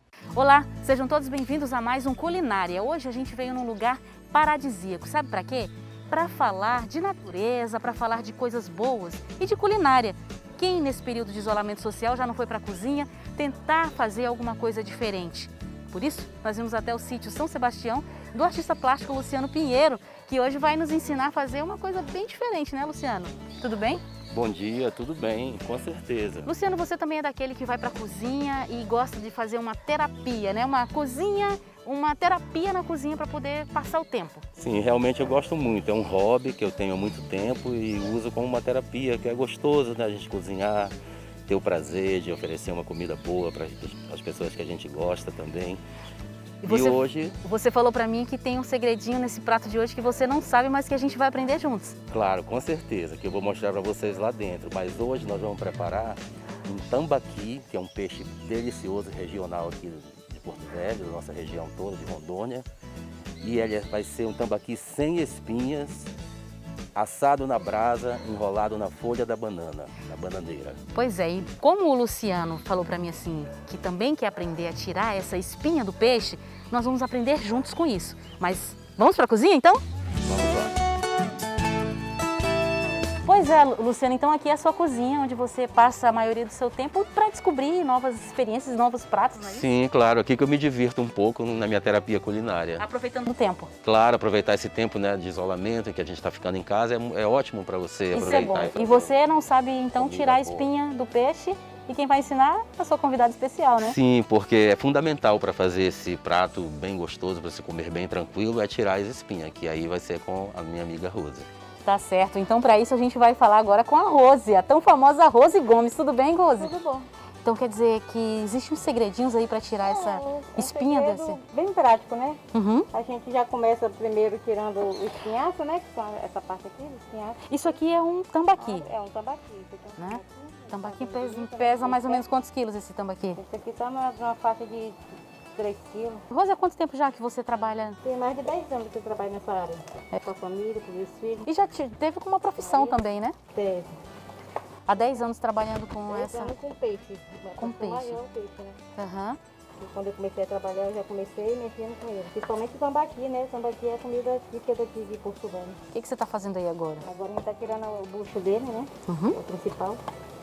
Olá, sejam todos bem-vindos a mais um Culinária. Hoje a gente veio num lugar paradisíaco. Sabe para quê? Para falar de natureza, para falar de coisas boas e de culinária. Quem nesse período de isolamento social já não foi para a cozinha tentar fazer alguma coisa diferente? Por isso, nós vimos até o sítio São Sebastião do artista plástico Luciano Pinheiro, que hoje vai nos ensinar a fazer uma coisa bem diferente, né, Luciano? Tudo bem? Bom dia, tudo bem, com certeza. Luciano, você também é daquele que vai para a cozinha e gosta de fazer uma terapia, né? Uma cozinha, uma terapia na cozinha para poder passar o tempo. Sim, realmente eu gosto muito. É um hobby que eu tenho há muito tempo e uso como uma terapia, que é gostoso, né? A gente cozinhar, ter o prazer de oferecer uma comida boa para as pessoas que a gente gosta também. E, você, e hoje... Você falou para mim que tem um segredinho nesse prato de hoje que você não sabe, mas que a gente vai aprender juntos. Claro, com certeza, que eu vou mostrar para vocês lá dentro. Mas hoje nós vamos preparar um tambaqui, que é um peixe delicioso regional aqui de Porto Velho, da nossa região toda, de Rondônia. E ele vai ser um tambaqui sem espinhas, assado na brasa, enrolado na folha da banana, na bananeira. Pois é, e como o Luciano falou para mim assim, que também quer aprender a tirar essa espinha do peixe, nós vamos aprender juntos com isso. Mas vamos para a cozinha então? Pois é, Luciano, então aqui é a sua cozinha, onde você passa a maioria do seu tempo para descobrir novas experiências, novos pratos, não é isso? Sim, claro, aqui que eu me divirto um pouco na minha terapia culinária. Aproveitando o tempo. Claro, aproveitar esse tempo né, de isolamento, que a gente está ficando em casa, é, é ótimo para você isso é aproveitar. É e, e você não sabe então tirar a espinha boa. do peixe e quem vai ensinar é a sua convidada especial, né? Sim, porque é fundamental para fazer esse prato bem gostoso, para você comer bem tranquilo, é tirar as espinhas, que aí vai ser com a minha amiga Rosa. Tá certo. Então, para isso, a gente vai falar agora com a Rose, a tão famosa Rose Gomes. Tudo bem, Rose? Tudo bom. Então, quer dizer que existem uns segredinhos aí para tirar essa um espinha desse... bem prático, né? Uhum. A gente já começa primeiro tirando o espinhaço, né? Que são essa parte aqui, o espinhaço. Isso aqui é um tambaqui. Ah, é um tambaqui. Um né? Tambaqui pesa, pesa mais ou menos quantos quilos esse tambaqui? Esse aqui está numa faixa de 3 quilos. Rosa, quanto tempo já que você trabalha? Tem mais de 10 anos que eu trabalho nessa área. É. Com a família, com os filhos. E já te, teve como uma profissão também, né? Teve. Há 10 anos trabalhando com 10 essa... anos com peixe. Com peixe. maior peixe, né? Aham. Uhum. quando eu comecei a trabalhar, eu já comecei mexendo com ele. Principalmente o tambaqui, né? O tambaqui é a comida típica daqui de Porto. O que, que você está fazendo aí agora? Agora a gente está tirando o bucho dele, né? Uhum. O principal.